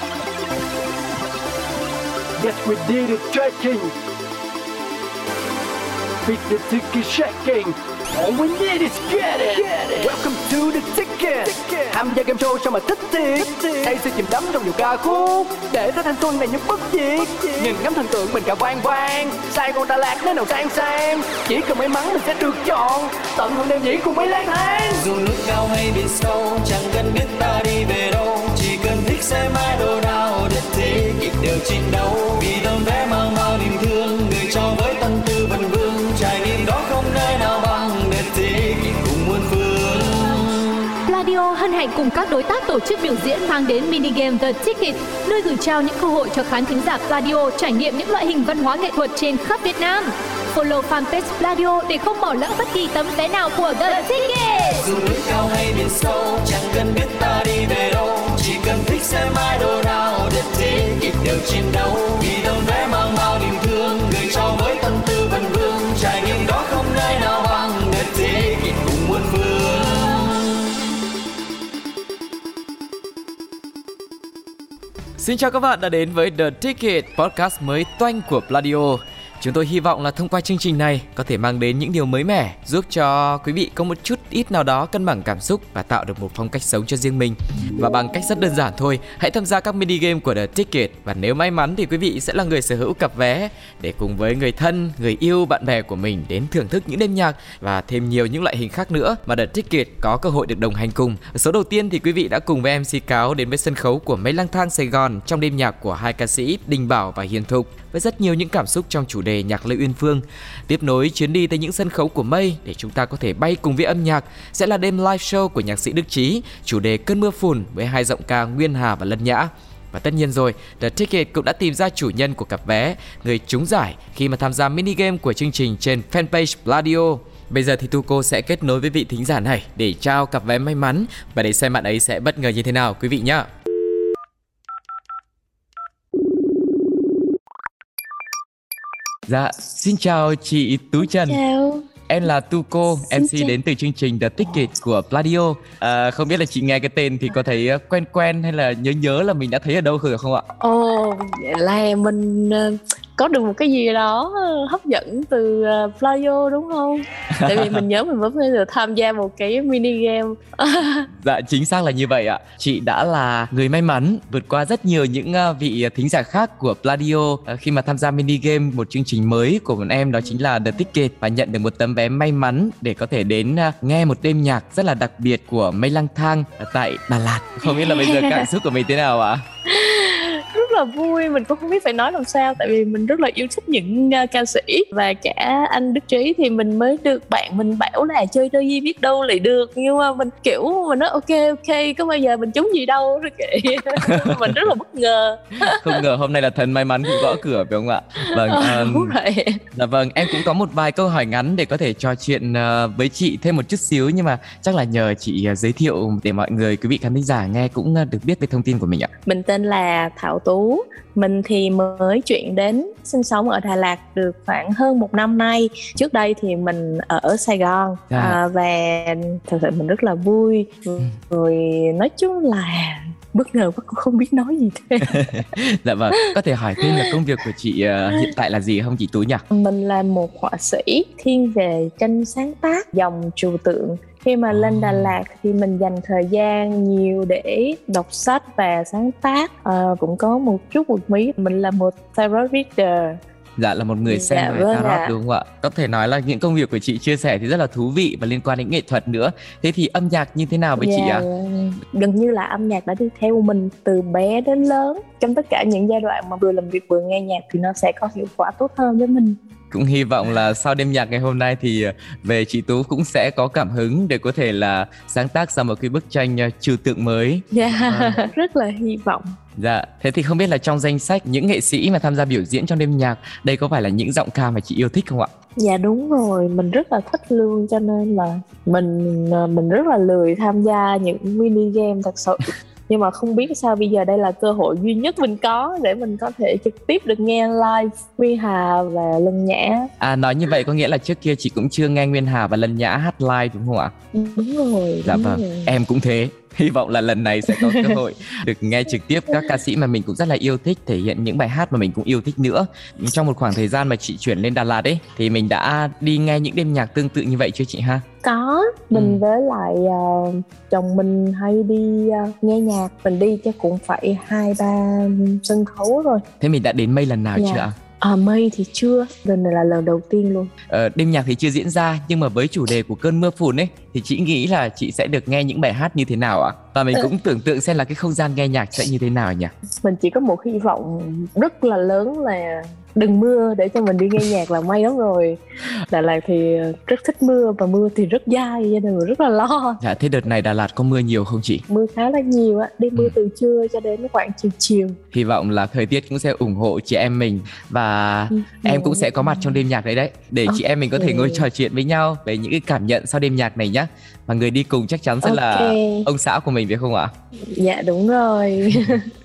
Yes, we did it checking. Beat the ticket checking. All we need is get it. Get it. Welcome to the ticket. ticket. Tham gia game show sao mà thích thiệt. Đây sẽ chìm đắm trong nhiều ca khúc để tới thanh xuân này những bất diệt. Nhìn ngắm thần tượng mình cả vang vang. Sai con Đà Lạt nơi nào sang sang. Chỉ cần may mắn mình sẽ được chọn. Tận hưởng đêm diễn cùng mấy lang thang. dù núi cao hay biển sâu chẳng cần biết ta đi về đâu chỉ cần thích xem idol nào đất thế kịp đều chiến đấu vì tấm vé mang bao niềm thương người cho các đối tác tổ chức biểu diễn mang đến mini game The Ticket, nơi gửi trao những cơ hội cho khán thính giả Pladio trải nghiệm những loại hình văn hóa nghệ thuật trên khắp Việt Nam. Follow fanpage Pladio để không bỏ lỡ bất kỳ tấm vé nào của The Ticket. dù núi cao hay biển sâu chẳng cần biết ta đi về đâu chỉ cần thích xem idol nào The Ticket đều chiến đấu vì tấm vé mang bao niềm thương Xin chào các bạn đã đến với The Ticket, podcast mới toanh của Pladio. Chúng tôi hy vọng là thông qua chương trình này có thể mang đến những điều mới mẻ, giúp cho quý vị có một chút ít nào đó cân bằng cảm xúc và tạo được một phong cách sống cho riêng mình. Và bằng cách rất đơn giản thôi, hãy tham gia các mini game của The Ticket và nếu may mắn thì quý vị sẽ là người sở hữu cặp vé để cùng với người thân, người yêu, bạn bè của mình đến thưởng thức những đêm nhạc và thêm nhiều những loại hình khác nữa mà The Ticket có cơ hội được đồng hành cùng. Ở số đầu tiên thì quý vị đã cùng với MC Cáo đến với sân khấu của Mấy lang thang Sài Gòn trong đêm nhạc của hai ca sĩ Đình Bảo và Hiền Thục với rất nhiều những cảm xúc trong chủ đề nhạc Lê Uyên Phương. Tiếp nối chuyến đi tới những sân khấu của Mây để chúng ta có thể bay cùng với âm nhạc sẽ là đêm live show của nhạc sĩ Đức Trí, chủ đề cơn mưa phùn với hai giọng ca Nguyên Hà và Lân Nhã. Và tất nhiên rồi, The Ticket cũng đã tìm ra chủ nhân của cặp vé, người trúng giải khi mà tham gia mini game của chương trình trên fanpage Pladio. Bây giờ thì Tuco sẽ kết nối với vị thính giả này để trao cặp vé may mắn và để xem bạn ấy sẽ bất ngờ như thế nào quý vị nhé. Dạ, xin chào chị Tú Trần. Chào, Em là Tuco, Xin MC chào. đến từ chương trình The Ticket của Pladio. À, không biết là chị nghe cái tên thì có thấy ờ, quen quen hay là nhớ nhớ là mình đã thấy ở đâu rồi không ạ? ồ, vậy là mình ờ, có được một cái gì đó ờ, hấp dẫn từ uh, Playo đúng không? Tại vì mình nhớ mình mới vừa được tham gia một cái mini game. Dạ chính xác là như vậy ạ. Chị đã là người may mắn vượt qua rất nhiều những ờ, vị thính giả khác của Pladio ờ, khi mà tham gia mini game một chương trình mới của bọn em đó chính là The Ticket và nhận được một tấm vé may mắn để có thể đến ờ, nghe một đêm nhạc rất là đặc biệt của Mây Lang Thang tại Đà Lạt. Không biết là bây giờ cảm xúc của mình thế nào ạ? rất là vui, mình cũng không biết phải nói làm sao tại vì mình rất là yêu thích những ờ, ca sĩ và cả anh Đức Trí thì mình mới được bạn mình bảo là chơi đôi gì biết đâu lại được nhưng mà mình kiểu mình nói ok ok có bao giờ mình trúng gì đâu rồi kệ mình rất là bất ngờ Không ngờ hôm nay là thần may mắn cũng gõ cửa phải không ạ? Vâng, ờm, đúng rồi Dạ vâng, em cũng có một vài câu hỏi ngắn để có thể trò chuyện ờ, với chị thêm một chút xíu nhưng mà chắc là nhờ chị ờ, giới thiệu để mọi người quý vị khán thính giả nghe cũng ờ, được biết về thông tin của mình ạ. Mình tên là Thảo Tú Mình thì mới chuyển đến sinh sống ở Đà Lạt được khoảng hơn một năm nay. Trước đây thì mình ở Sài Gòn Dạ. à, Và thật sự mình rất là vui. Rồi nói chung là bất ngờ quá cũng không biết nói gì thêm. Dạ vâng, có thể hỏi thêm là công việc của chị ờ, hiện tại là gì không chị Tú nhỉ? Mình là một họa sĩ thiên về tranh sáng tác dòng trừu tượng khi mà lên Đà Lạt thì mình dành thời gian nhiều để đọc sách và sáng tác Ờ, cũng có một chút một mí mình là một tarot reader Dạ là một người xem Dạ, về tarot ạ. đúng không ạ? Có thể nói là những công việc của chị chia sẻ thì rất là thú vị và liên quan đến nghệ thuật nữa. Thế thì âm nhạc như thế nào với chị Dạ, ạ? gần như là âm nhạc đã đi theo mình từ bé đến lớn trong tất cả những giai đoạn mà vừa làm việc vừa nghe nhạc thì nó sẽ có hiệu quả tốt hơn với mình Cũng hy vọng là sau đêm nhạc ngày hôm nay thì ờ, về chị Tú cũng sẽ có cảm hứng để có thể là sáng tác ra một cái bức tranh ờ, trừu tượng mới dạ Vâng. rất là hy vọng Dạ, thế thì không biết là trong danh sách những nghệ sĩ mà tham gia biểu diễn trong đêm nhạc, đây có phải là những giọng ca mà chị yêu thích không ạ? dạ đúng rồi mình rất là thích luôn cho nên là mình ờ, mình rất là lười tham gia những mini game thật sự nhưng mà không biết sao bây giờ đây là cơ hội duy nhất mình có để mình có thể trực tiếp được nghe live Nguyên Hà và Lân Nhã À nói như vậy có nghĩa là trước kia chị cũng chưa nghe Nguyên Hà và Lân Nhã hát live đúng không ạ? đúng rồi Dạ đúng vâng, rồi. em cũng thế. Hy vọng là lần này sẽ có cơ hội được nghe trực tiếp các ca sĩ mà mình cũng rất là yêu thích thể hiện những bài hát mà mình cũng yêu thích nữa. Trong một khoảng thời gian mà chị chuyển lên Đà Lạt ấy thì mình đã đi nghe những đêm nhạc tương tự như vậy chưa chị ha? có mình Ừ. với lại ờ, chồng mình hay đi ờ, nghe nhạc mình đi chắc cũng phải hai ba sân khấu rồi Thế mình đã đến mây lần nào Dạ. chưa ạ? À mây thì chưa lần này là lần đầu tiên luôn Ờ, đêm nhạc thì chưa diễn ra nhưng mà với chủ đề của cơn mưa phùn ấy thì chị nghĩ là chị sẽ được nghe những bài hát như thế nào ạ? Và mình cũng tưởng tượng xem là cái không gian nghe nhạc sẽ như thế nào nhỉ? mình chỉ có một hy vọng rất là lớn là đừng mưa để cho mình đi nghe nhạc là may lắm rồi. Đà Lạt thì rất thích mưa và mưa thì rất dai cho nên mình rất là lo. Dạ, thế đợt này Đà Lạt có mưa nhiều không chị? mưa khá là nhiều á đi mưa Ừ. từ trưa cho đến khoảng chiều chiều. Hy vọng là thời tiết cũng sẽ ủng hộ chị em mình và em cũng sẽ có mặt trong đêm nhạc đấy đấy để chị em mình có thể ngồi trò chuyện với nhau về những cái cảm nhận sau đêm nhạc này nhá. Và người đi cùng chắc chắn sẽ là Ok. ông xã của mình phải không ạ? Dạ đúng rồi